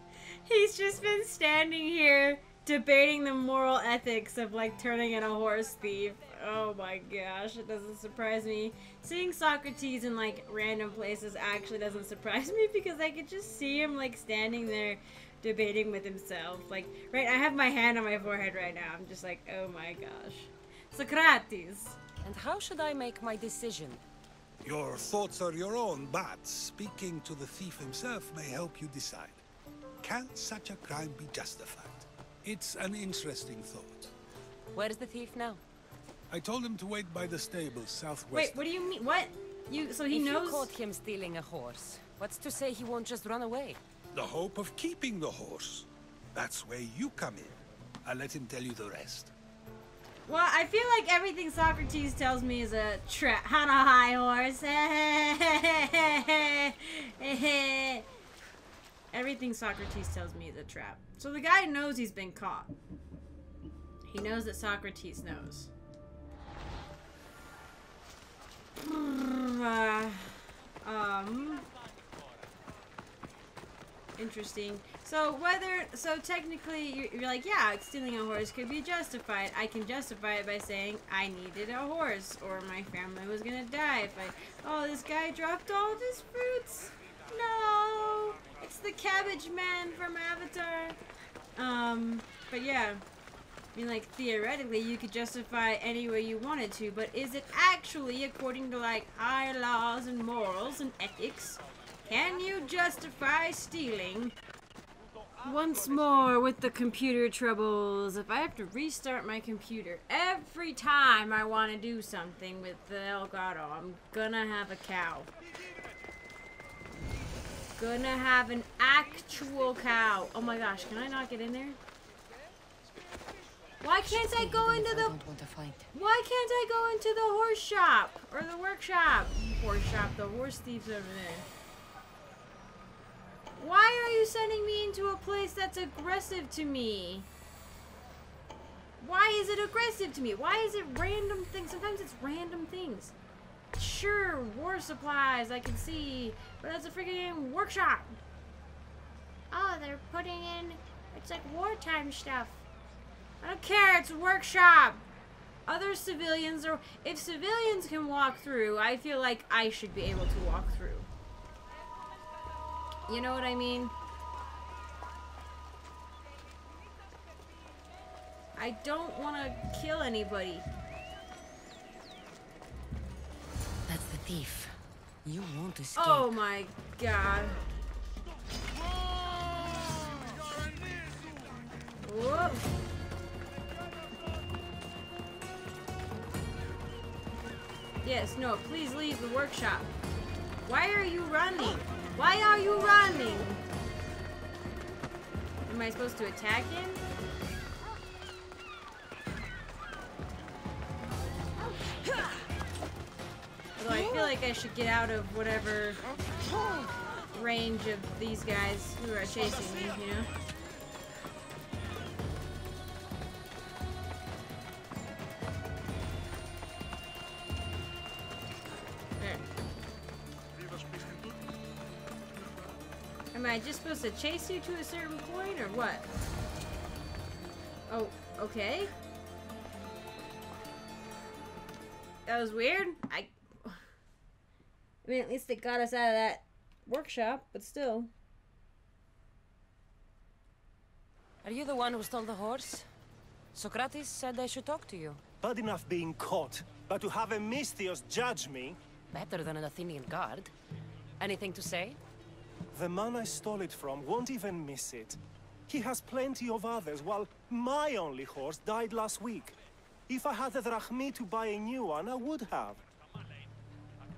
He's just been standing here debating the moral ethics of like turning in a horse thief. Oh my gosh, it doesn't surprise me. Seeing Socrates in like random places actually doesn't surprise me because I could just see him like standing there debating with himself. Like, right, I have my hand on my forehead right now. I'm just like, oh my gosh. Socrates. And how should I make my decision? Your thoughts are your own, but speaking to the thief himself may help you decide. Can such a crime be justified? It's an interesting thought. Where is the thief now? I told him to wait by the stables southwest. Wait, what do you mean? What? You so he if knows? you caught him stealing a horse, what's to say he won't just run away? The hope of keeping the horse. That's where you come in. I'll let him tell you the rest. Well, I feel like everything Socrates tells me is a trap. On a high horse. everything Socrates tells me is a trap. So the guy knows he's been caught. He knows that Socrates knows. Um. Interesting. So whether, so technically you're, you're, like, yeah, stealing a horse could be justified. I can justify it by saying I needed a horse or my family was gonna die if I, oh, this guy dropped all of his fruits. No, it's the cabbage man from Avatar. Um, but yeah, I mean, like, theoretically, you could justify any way you wanted to, but is it actually according to, like, high laws and morals and ethics? Can you justify stealing? Once more with the computer troubles. If I have to restart my computer every time I want to do something with the Elgato, I'm gonna have a cow. Gonna have an actual cow. Oh my gosh, can I not get in there? Why can't I go into the why can't I go into the horse shop or the workshop? Horse shop, the horse thieves over there. Why are you sending me into a place that's aggressive to me? Why is it aggressive to me? Why is it random things? Sometimes it's random things. Sure, war supplies, I can see, but that's a freaking workshop. Oh, they're putting in, it's like wartime stuff. I don't care, it's a workshop. Other civilians or if civilians can walk through, I feel like I should be able to walk through. You know what I mean? I don't want to kill anybody. Thief. You escape. Oh my god. Whoop. Yes, no, please leave the workshop. Why are you running? Why are you running? Am I supposed to attack him? Although I feel like I should get out of whatever range of these guys who are chasing me, you know? Am I just supposed to chase you to a certain point, or what? Oh, okay. That was weird. I. I mean, at least it got us out of that workshop, but still. Are you the one who stole the horse? Socrates said I should talk to you. Bad enough being caught, but to have a Misthios judge me, Better than an Athenian guard. Anything to say? the man I stole it from won't even miss it. He has plenty of others, while my only horse died last week. If I had the drachmi to buy a new one, I would have.